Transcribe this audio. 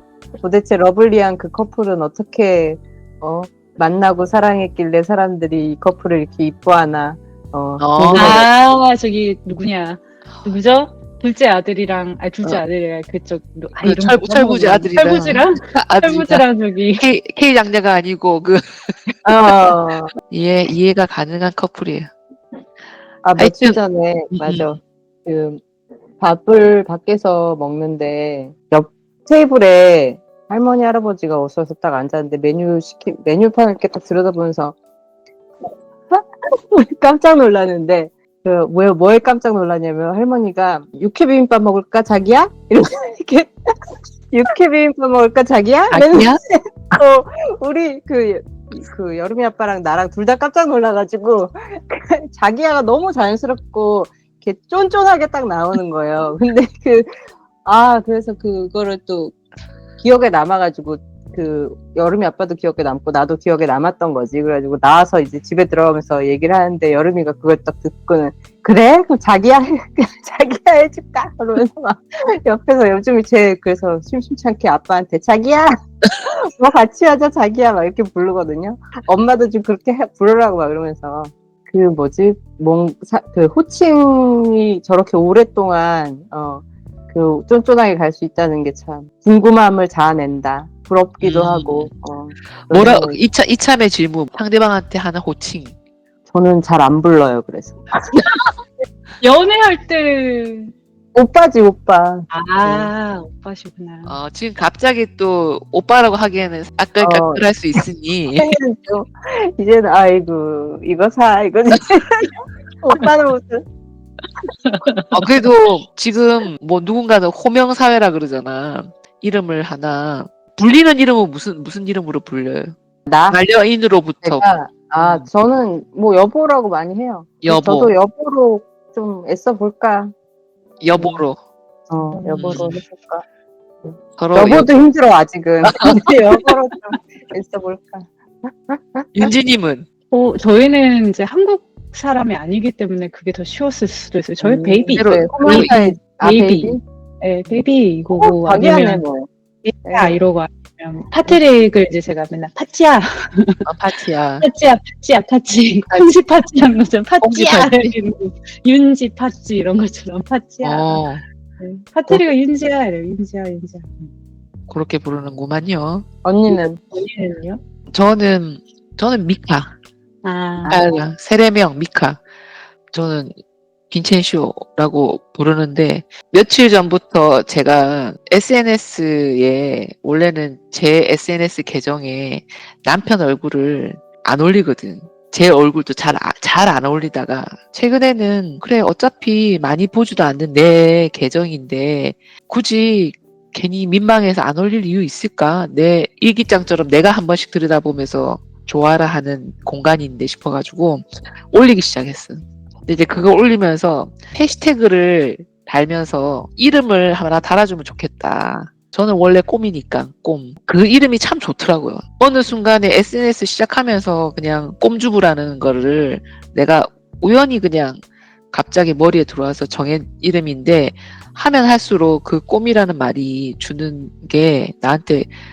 도대체 러블리한 그 커플은 어떻게 어 만나고 사랑했길래 사람들이 이 커플을 이렇게 이뻐하나 어, 어. 궁금해가지고. 아 저기 누구냐 누구죠? 둘째 아들이랑 아 둘째 어. 아들이랑 그쪽 누- 아, 그 이름 철- 철부지 까먹었네. 아들이랑. 철부지랑 아들이다. 철부지랑 저기 K, K 장녀가 아니고 그 어, 이해 이해가 가능한 커플이에요. 아 며칠 하여튼, 전에 음, 맞아 그 밥을 밖에서 먹는데 옆 테이블에 할머니 할아버지가 오셔서 딱 앉았는데 메뉴 시키 메뉴판을 이렇게 딱 들여다보면서 깜짝 놀랐는데 그 뭐에 뭐에 깜짝 놀랐냐면 할머니가 육회 비빔밥 먹을까 자기야 이렇게 육회 비빔밥 먹을까 자기야 아니야? 어, 우리 그, 그 여름이 아빠랑 나랑 둘 다 깜짝 놀라가지고 자기야가 너무 자연스럽고 이렇게 쫀쫀하게 딱 나오는 거예요. 근데 그, 아, 그래서 그거를 또 기억에 남아가지고 그 여름이 아빠도 기억에 남고 나도 기억에 남았던 거지. 그래가지고 나와서 이제 집에 들어가면서 얘기를 하는데 여름이가 그걸 딱 듣고는 그래? 그럼 자기야, 자기야 해줄까? 그러면서 막 옆에서 요즘에 제 그래서 심심찮게 아빠한테 자기야 뭐 같이 하자 자기야 막 이렇게 부르거든요. 엄마도 좀 그렇게 해- 부르라고 막 그러면서 그 뭐지 뭔그 호칭이 저렇게 오랫동안 어 그 쫀쫀하게 갈 수 있다는 게 참 궁금함을 자아낸다. 부럽기도 음. 하고. 어, 뭐라 이차 이참에 질문 상대방한테 하는 호칭. 저는 잘 안 불러요. 그래서 연애할 때 오빠지 오빠. 아, 오빠시구나. 어, 지금 갑자기 또 오빠라고 하기에는 아끌까끌할 수 있으니 이제는 좀 이제는 아이고 이거 사 이거 사. 오빠는 무슨 어, 그래도 지금 뭐 누군가는 호명 사회라 그러잖아. 이름을 하나 불리는 이름은 무슨 무슨 이름으로 불려요? 나 반려인으로부터 제가 아 음. 저는 뭐 여보라고 많이 해요. 여보, 저도 여보로 좀 애써 볼까. 여보로 어 음. 여보로 해볼까. 서로 여보도 힘들어 아직은. 근데 여보로 좀 애써 볼까. 윤지님은 어, 저희는 이제 한국 사람이 아니기 때문에 그게 더 쉬웠을 수도 있어요. 저희 음, 베이비. 네, 코멘타에 아 베이비. 베이비. 네, 베이비 이거고 어, 아니면 뭐. 야 이러고 아니면 파트릭을 이제 제가 맨날 파찌야, 어, 파티야. 파찌야, 파찌야, 파찌, 콩지 것처럼 콩지 파찌야, 파찌. 이러고 윤지 파찌 이런 것처럼 파찌야. 어, 네. 파트릭은 윤지야, 이래요. 윤지야, 윤지야. 그렇게 부르는구만요. 언니는 언니는요? 저는 저는 미카, 아, 아, 세례명 미카. 저는 빈첸쇼라고 부르는데 며칠 전부터 제가 SNS에 원래는 제 SNS 계정에 남편 얼굴을 안 올리거든. 제 얼굴도 잘, 아- 잘안 올리다가 최근에는 그래 어차피 많이 보지도 않는 내 계정인데 굳이 괜히 민망해서 안 올릴 이유 있을까? 내 일기장처럼 내가 한 번씩 들여다보면서 좋아라 하는 공간인데 싶어가지고 올리기 시작했어. 근데 이제 그거 올리면서 해시태그를 달면서 이름을 하나 달아주면 좋겠다. 저는 원래 꿈이니까 꿈. 그 이름이 참 좋더라고요. 어느 순간에 SNS 시작하면서 그냥 꼼주부라는 거를 내가 우연히 그냥 갑자기 머리에 들어와서 정한 이름인데 하면 할수록 그 꿈이라는 말이 주는 게 나한테